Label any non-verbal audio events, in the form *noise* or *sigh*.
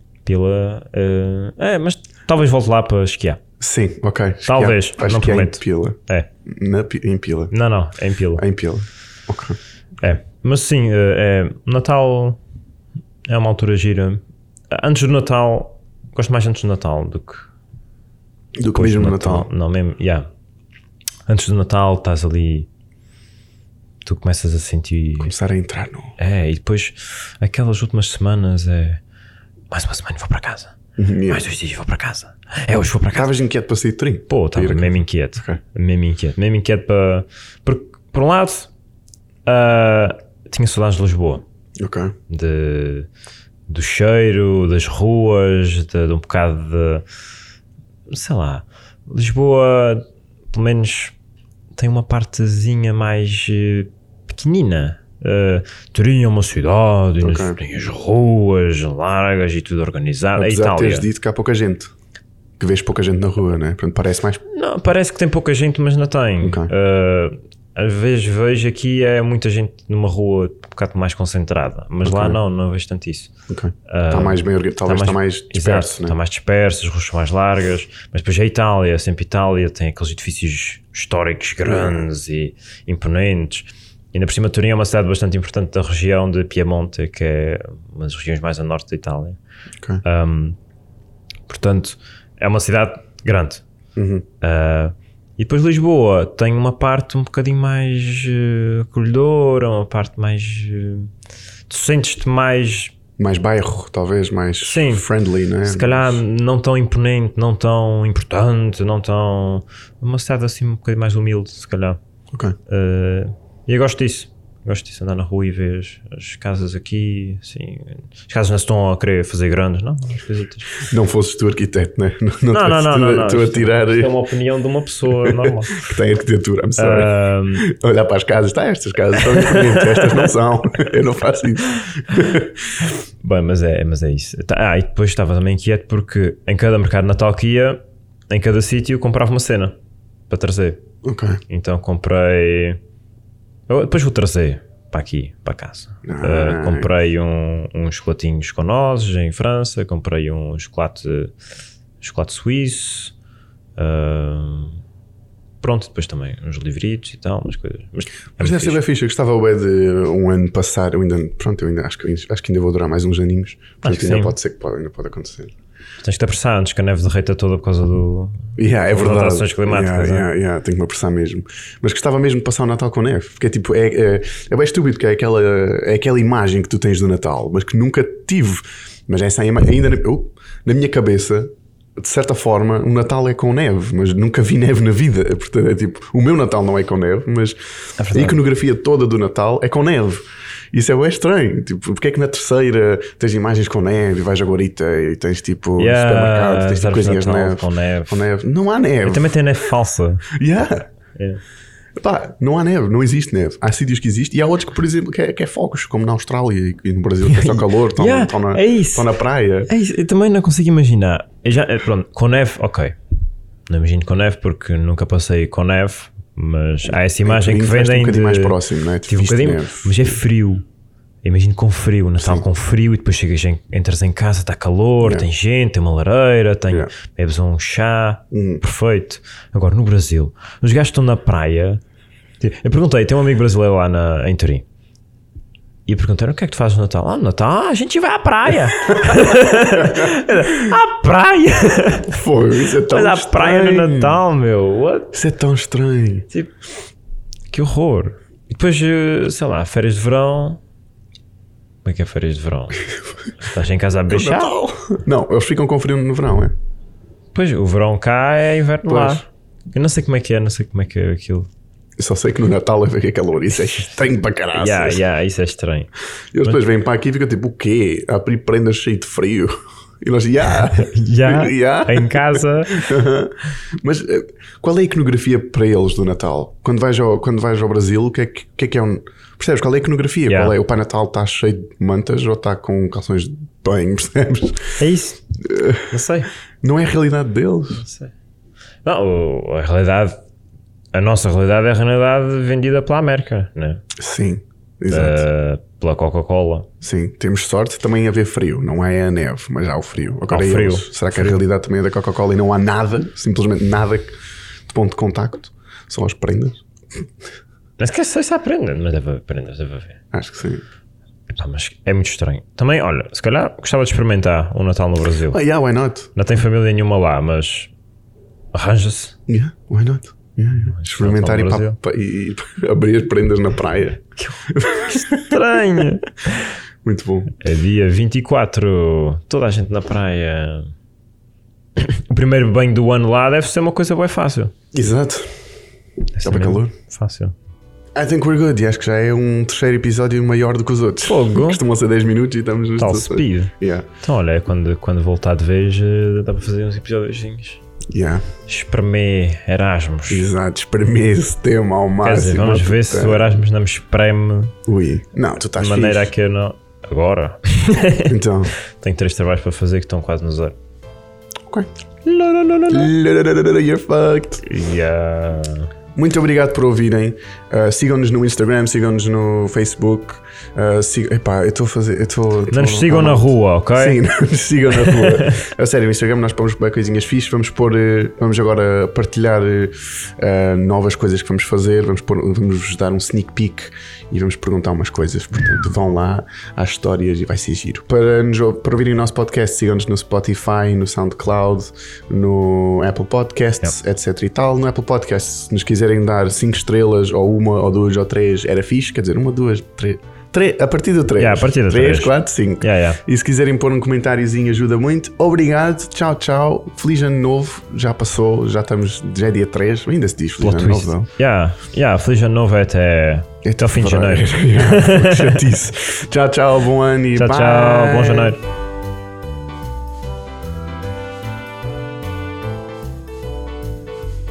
Pila. eh, é, mas talvez volte lá para esquiar. Sim, ok. Acho Talvez, que é- acho não que é em prometo. pila. É. Na, pi- em pila. Não, não, é em pila. Em pila. Ok. É. Mas sim, eh, é, Natal é uma altura gira. Antes do Natal, gosto mais antes do Natal do que Do que depois mesmo do no Natal. Não, mesmo, yeah. Antes do Natal estás ali, tu começas a sentir. Começar a entrar no. É, e depois aquelas últimas semanas é. Mais uma semana e vou para casa. Yeah. Mais dois dias e vou para casa. É, hoje vou para casa. Estavas inquieto para sair de Turim? Pô, Para estava ir a mesmo inquieto. Ok. Mesmo inquieto. Mesmo inquieto para. Porque, por um lado, ah, tinha saudades de Lisboa. Ok. Ah, De, do cheiro, das ruas, de, de um bocado de. Sei lá. Lisboa, pelo menos, tem uma partezinha mais eh, pequenina. Ah, Turim é uma cidade, e nas- Ok. tem as ruas largas e tudo organizado. É Apesar de Itália. teres dito que há pouca gente. Que vês pouca gente na rua, né? Portanto, parece mais. Não, parece que tem pouca gente, mas não tem. Ok. Uh, às vezes vejo aqui é muita gente numa rua um bocado mais concentrada, mas lá Ok. não, não vejo tanto isso. Ah, Ok. Está mais bem organizado. Talvez está mais, disperso, tá exato, tá né? Está mais disperso, as ruas são mais largas, mas depois é a Itália, sempre Itália, tem aqueles edifícios históricos grandes e imponentes. Ainda por cima, Turim é uma cidade bastante importante da região de Piemonte, que é uma das regiões mais a norte da Itália. Ok. Portanto, é uma cidade grande. Uhum. Ah, e depois Lisboa tem uma parte um bocadinho mais eh, acolhedora, uma parte mais. eh, tu sentes-te mais. mais bairro, talvez, mais Sim. friendly, né? Se calhar não tão imponente, não tão importante, não tão. Uma cidade assim um bocadinho mais humilde, se calhar. Ok. Ah, e eu gosto disso. Gosto disso, andar na rua e ver as, as casas aqui, assim. As casas não se estão a querer fazer grandes, não? As coisitas. Não fosses tu arquiteto, né? *laughs* não Não, não, fosses não, tu- não, não. tu a Isto- tirar Isto Ah. é uma opinião de uma pessoa *laughs* normal. que tem arquitetura, I'm sorry. Ahm, Olhar para as casas, tá, estas casas são diferentes, estas não são. *laughs* Eu não faço isso. Bem, mas é, mas é isso. Tá- Ah, e depois estava também inquieto porque em cada mercado natal que ia, em cada sítio, comprava uma cena para trazer. Ok. Então comprei. eu depois vou trazer para aqui, para casa. Ah, Nice. comprei um, uns chocolatinhos com nozes em França, comprei um chocolate, chocolate suíço. ah, pronto, depois também uns livritos e tal, umas coisas. Mas, é Mas deve muito ser fixe. bem fixe. Eu gostava ao de um ano passar. Eu ainda, pronto, eu ainda acho que, acho que ainda vou durar mais uns aninhos. Acho Portanto, que ainda sim. pode ser que pode, ainda pode acontecer. Tens que te apressar antes que a neve derreta toda por causa do. Yeah, é As verdade. alterações climáticas, Yeah, é. yeah, yeah, tenho que me apressar mesmo. Mas gostava mesmo de passar o Natal com neve. Porque é tipo, é, é, é bem estúpido, porque é aquela, é aquela imagem que tu tens do Natal, mas que nunca tive. Mas essa ima- ainda na, oh, na minha cabeça. De certa forma, o Natal é com neve, mas nunca vi neve na vida. *laughs* Portanto, é tipo, o meu Natal não é com neve, mas É a iconografia toda do Natal é com neve. Isso é bem estranho. Tipo, porque é que na terceira tens imagens com neve e vais a Gorita e tens tipo Yeah, supermercado, tens tipo árvores de coisinhas de Natal neve. com neve. Com neve. Não há neve. Eu também tenho neve falsa. Yeah. É. Pá, não há neve, não existe neve. Há sítios que existe e há outros que, por exemplo, que é, que é fogos, como na Austrália e- e no Brasil, que é *laughs* só calor, estão Yeah, estão na, é isso. estão na praia. É isso, eu também não consigo imaginar. Eu já, eh, pronto, com neve, ok. Não imagino com neve porque nunca passei com neve, mas há essa imagem Um que bocadinho, vendem. um bocadinho de- mais próximo, né? Tu Tive um viste bocadinho, neve. *laughs* mas é frio. Eu Imagino com frio, Natal com frio, e depois chegas, em- entras em casa, está calor, tem gente, tem uma lareira, tem, Yeah. Uhum. bebes um chá, perfeito. Agora, no Brasil, os gajos estão na praia. Eu perguntei, tem um amigo brasileiro lá na, em Turim. E eu perguntei, o que é que tu fazes no Natal? Ah, no Natal, ah, a gente vai à *laughs* praia. *laughs* à praia? Fogo, isso é tão *laughs* Mas à estranho. praia no Natal, meu. What? Isso é tão *laughs* estranho. Tipo, que horror. E depois, eh, sei lá, férias de verão. Como é que é férias *laughs* de verão? Estás em casa a beijar? Natal. Não, eles ficam com frio no verão, é? Pois, o verão cá é inverno Pois. lá. Eu não sei como é que é, não sei como é que é aquilo. Eu só sei que no Natal é ver que é calor, isso é estranho para caralho. yeah, yeah, isso *laughs* é estranho. E eles depois vêm para aqui e ficam tipo, o quê? A abrir prendas cheio de frio. *laughs* E nós, yeah. *laughs* Já *laughs* Yeah. em casa. Mas eh, qual é a iconografia para eles do Natal? Quando vais ao, quando vais ao Brasil, o que é que, o que é que é um. Percebes? Qual é a iconografia? Yeah. Qual é? O Pai Natal está cheio de mantas ou está com calções de banho, *laughs* percebes? *laughs* É isso. Não sei. Não é a realidade deles. Não sei. Não, o- a realidade. A nossa realidade é a realidade vendida pela América, né? Sim, exato. Eh, pela Coca-Cola. Sim, temos sorte também a ver frio. Não é a neve, mas há o frio. Agora Há o é frio. eles. Será que a realidade também é da Coca-Cola e não há nada, simplesmente nada de ponto de contacto? São as prendas? Não esquece se aprendem, mas deve aprender, deve haver. Acho que sim. Epá, mas é muito estranho. Também, olha, se calhar gostava de experimentar um Natal no Brasil. Ah, yeah, why not? Não tem família nenhuma lá, mas arranja-se. Yeah, why not? Yeah, yeah. Experimentar e, no pa- Brasil. pa- e- e abrir as prendas na praia. Estranho. Muito bom. é dia 24, toda a gente na praia. O primeiro banho do ano lá deve ser uma coisa bem fácil. Exato. Deve ser bem tá mesmo calor. Fácil. I think we're good. E acho que já é um terceiro episódio maior do que os outros. Fogo. Costumam ser 10 minutos e estamos nos Tal 16. speed. Yeah. Então, olha, quando, quando voltar de vez, eh, dá para fazer uns episódiozinhos. Yeah. Espremer Erasmus. Exato. Espremer esse tema ao Quer máximo. dizer, vamos ver se o Erasmus não me espreme Ui. Não, tu estás de fixe. maneira a que eu não. Agora. Então. Tenho três trabalhos para fazer que estão quase no zero. Ok. You're fucked. E ah, Muito obrigado por ouvirem. Uh, sigam-nos no Instagram, sigam-nos no Facebook. Uh, sig- Epá, eu estou a fazer. eu tô- tô- Não nos sigam na rua, ok? Sim, não *laughs* nos sigam na rua. a sério, no Instagram nós pomos bem coisinhas fixas. Vamos pôr. eh, Vamos agora partilhar eh, eh, novas coisas que vamos fazer. Vamos, pôr, vamos vos dar um sneak peek e vamos perguntar umas coisas. Portanto, vão lá às histórias e vai ser giro. Para, nos, ou- para ouvirem o nosso podcast, sigam-nos no Spotify, no SoundCloud, no Apple Podcasts, etc. e tal. No Apple Podcasts, se nos quiserem dar 5 estrelas, ou uma, ou duas, ou três, era fixe. Quer dizer, uma, duas, três. Tre- a partir do 3. Yeah, a partir do 3, três. 4, 5. Yeah, yeah. E se quiserem pôr um comentáriozinho, ajuda muito. Obrigado, tchau, tchau. Feliz ano novo, já passou, já estamos, já é dia 3. Ainda se diz feliz Plot ano twist. novo, não? Yeah, yeah, feliz ano novo é até, É até o fim de janeiro. *laughs* Yeah, chatice. tchau, tchau, bom ano e Tchau, bye. tchau, bom janeiro.